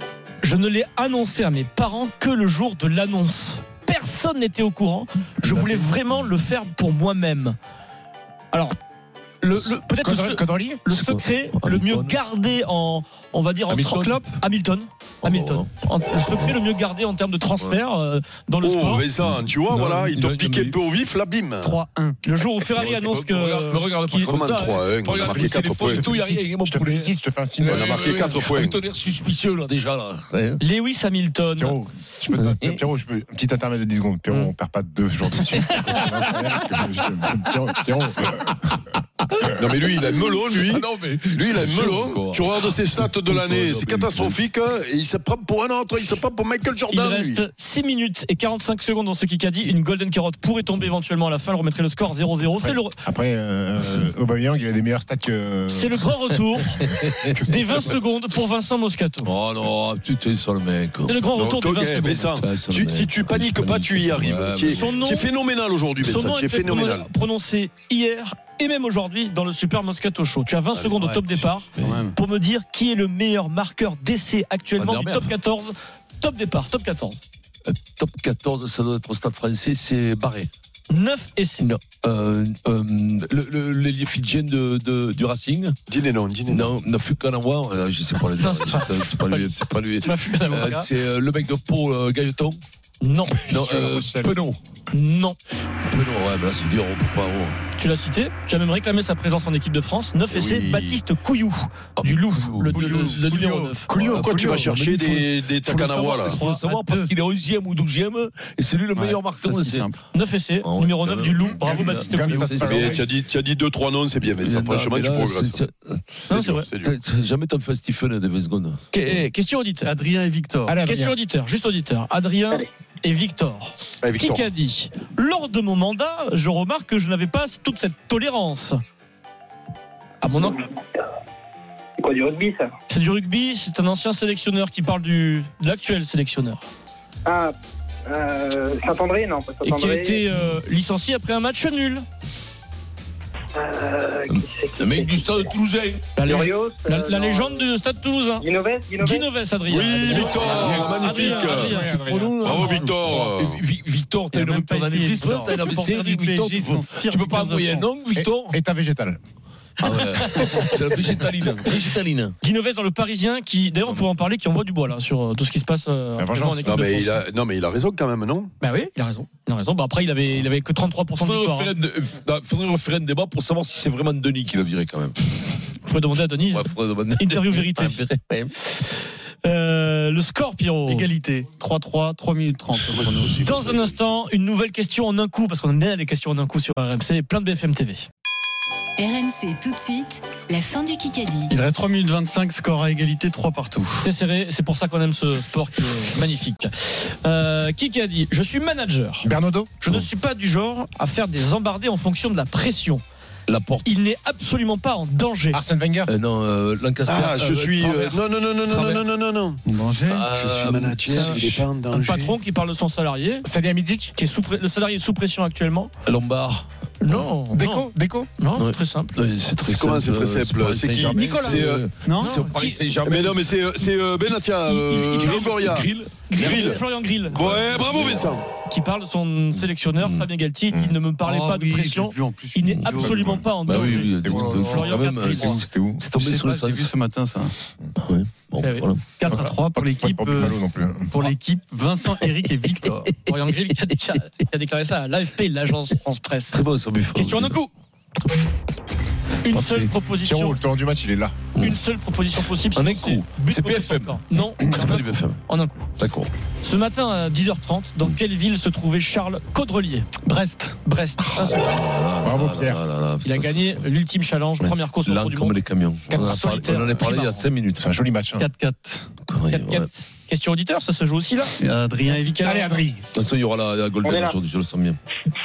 Je ne l'ai annoncé à mes parents que le jour de l'annonce. Personne n'était au courant. Je voulais vraiment le faire pour moi-même. Alors, le, le- peut-être le, se- Codorli le c'est quoi secret le Hamilton mieux gardé en, on va dire en Hamilton. Oh. tra- Klopp Hamilton. Hamilton. En- le secret le mieux gardé en termes de transfert euh, dans le Oh sport. Vincent, tu vois Non, voilà, ils il t'ont a- piqué mais- peu au vif, la bim. 3-1. Le jour où Ferrari annonce que Regarde- Me regarde qui- pas comme Comment ça. 3 1 on a marqué 4 points. tout, il y a rien, il y a mon Je te poulet. félicite, je te fais un signe. On a marqué 4 points. Putain, l'air suspicieux là déjà là. Ouais. Lewis Hamilton. Pierrot, je peux, te- Pierrot, je peux, un petit intermède de 10 secondes. Pierrot, Mm. euh, on perd pas deux jours de suite. Je- je- je- Pierrot, Pierrot, Non, mais lui, il a melon, lui. Ah non, mais Lui, il a c'est chaud, melon. quoi. Tu regardes ses stats de l'année, Non, c'est mais- catastrophique. hein, Et il se prend pour un autre, il se prend pour Michael Il Jordan, lui. reste 6 minutes et 45 secondes dans ce kick a dit. Une golden carotte pourrait tomber éventuellement à la fin. Elle remettrait le score 0-0. C'est le, Après, euh, Aubameyang, il a des meilleurs stats que. euh, c'est le grand retour des 20 secondes pour Vincent Moscato. Oh non, tu t'es sur le mec. C'est le grand Donc, retour de ok, 20 secondes. Vincent, Putain, ça tu- me- si tu paniques pas, tu y arrives. Ouais, tu, es, Son nom- tu es phénoménal aujourd'hui, Son Vincent. nom Tu es a été phénoménal. prononcé hier et même aujourd'hui dans le Super Moscato Show. Tu as Ah, 20 secondes au ouais. top départ Quand même. pour me dire qui est le meilleur marqueur d'essai actuellement Van du der top 14. Top départ, top 14. Top 14, ça doit être au stade français, c'est barré. 9 essais. Non. Euh, euh, le- le- L'ailier fidjien de, de- du Racing Dis-le non, dis-le non. Non, n'a fait qu'un avoir. euh, Je sais pas le dire. Non, c'est Putain, Mmh. C'est pas lui. C'est pas lui. Tu m'as fumé la Euh, braga. c'est euh, le mec de Pau, euh, Gailleton. Non, Non, euh, Penon. non. Penon, ouais, mais là c'est dur, on peut pas. oh. Tu l'as cité, tu as même réclamé sa présence en équipe de France. 9 Eh essais, oui. Baptiste Couillou, Ah, du Loup, Couillou. le, le- le- le numéro 9. Coulio, Ouais, quoi, tu Coulio, vas mais chercher il faut- des, des Faut le Takanawa, savoir, là. parce qu'il faut le savoir parce qu'il est 11e ou 12e et c'est lui le Ouais, meilleur Ça, marqueur c'est de ces- simple. 9 essais, Ah ouais, numéro quand 9 même. du Loup. Bravo Gangsta- Baptiste Gangsta Couillou. Palace. Non, Mais tu as dit, tu as dit deux, trois noms, c'est bien, Vincent. Non, Franchement, mais tu là, progresses. c'est- c'est dur, vrai. dur. T'as- t'as- Jamais t'en fais un Stephen à des secondes. Que- eh, Question auditeur. Adrien et Victor. Allez, Question Adrien. auditeur, juste auditeur. Adrien Allez. et Victor. Eh, Qui Victor. qu'a dit Lors de mon mandat, je remarque que je n'avais pas toute cette tolérance. À mon en- C'est quoi du rugby ça c'est du rugby, c'est un ancien sélectionneur qui parle du, de l'actuel sélectionneur. Ah, euh, Saint-André Non, pas Et qui a Saint-André. été euh, licencié après un match nul. Euh, qui c'est, qui Le mec c'est, du qui stade toulousain. La, lég- Lorios, la- euh, la non. légende du Stade Toulousain. Guinoves Guinoves Guinoves, Adrien. Oui, Ah, Victor, Ah, Adrien, magnifique. Adrien, Ah, c'est pour nous. Bravo, Oh, Victor. Et Vi- Victor, Il t'as a une même rupture pas essayé, d'anévrisme, Victor. t'as une AVC, Supporter du Victor, PSG, tu son peux- cirque tu peux pas de envoyer un France. homme, Victor Et un végétal. Ah ouais. C'est la végétaline. Végétaline. Guinoves dans le Parisien, qui d'ailleurs on pourrait en parler, qui envoie du bois là sur euh, tout ce qui se passe euh, La actuellement vengeance. en équipe Non, de mais France. il a, non, mais il a raison quand même, non Bah oui, il a raison. Il a raison. Bah après, il avait, il avait que 33% de Faudrait victoire. refaire, Hein. un dé- euh, faudrait refaire un débat pour savoir si c'est vraiment Denis qui l'a viré quand même. hein. Faut demander à Denis. Ouais, faudrait demander. Ah, Interview vérité. Euh, le score, Pierrot. Égalité. 3-3, 3 minutes 30. au chrono. Dans un instant, une nouvelle question en un coup, parce qu'on aime bien les questions en un coup sur RMC et plein de BFM TV. RMC tout de suite, la fin du Kikadi. Il reste 3 minutes 25, score à égalité, 3 partout. C'est serré, c'est pour ça qu'on aime ce sport qui est magnifique. Euh, qui qui a dit Je suis manager. Bernardo Je ne suis pas du genre à faire des embardés en fonction de la pression. La porte. Il n'est absolument pas en danger. Arsène Wenger Euh, non, euh, Lancaster. Ah, je euh, suis. euh, Travers. Non, non, non, non, non, Travers. non, non, non, non. bah, Euh, Danger. Je suis Euh, manager, il est pas en Un danger. patron qui parle de son salarié, Salut Amidic qui est sous, pré- le salarié est sous pression actuellement. Lombard. Non, Déco Déco non, non Ouais. c'est très simple. Ouais, C'est très Comment simple. c'est très euh, simple Paris C'est qui Saint-Germain. Nicolas. C'est, C'est, euh, euh, Non c'est au Paris Qui- Mais Saint-Germain. non, mais c'est, euh, c'est euh, Benatia, euh, Longoria. Grill. Grill, euh, Grill. Florian Grill, Ouais, bravo Vincent. qui parle de son sélectionneur Mm. Fabien Galtier. Il dit, Mm. ne me parlez Ah pas oui, de pression. j'ai vu en plus Il une n'est vidéo, absolument mais pas en Bah oui, danger. oui, Et voilà. il faut quand même. euh, C'était où, C'est c'est tombé Je sais sur le pas, je l'ai vu sens. ce matin ça. Ouais. Bon, Eh Ah oui. voilà. 4 à Voilà. 3 pour Pas de- pas de l'équipe. Buffalo euh, non plus. hein. Pour l'équipe, Vincent, Eric et Victor. Florian Grill qui a, qui a- qui a déclaré ça à l'AFP, l'agence France Presse. Très bon, ça me fait. Question en un coup. Une Parfait. seule Pierrot, proposition, le temps du match, il est là. une seule proposition possible. En un sinon coup. but C'est contre BFM. son camp. Non, C'est pas du BFM. en un coup. D'accord. Ce matin à 10h30, dans quelle ville se trouvait Charles Caudrelier Brest. Brest. Ah, Bravo, Pierre. Il a gagné l'ultime challenge, première course au Là, tour du comme monde. les camions. On en a parlé- solitaire, on en a parlé il y a primaire. 5 minutes. C'est un joli match. hein. 4-4. Connerie, 4-4. ouais. De Question auditeur, ça se joue aussi là. Adrien et Victor. Allez, Adri. toute façon, il y aura la, la On est Golden là. aujourd'hui, je le sens bien.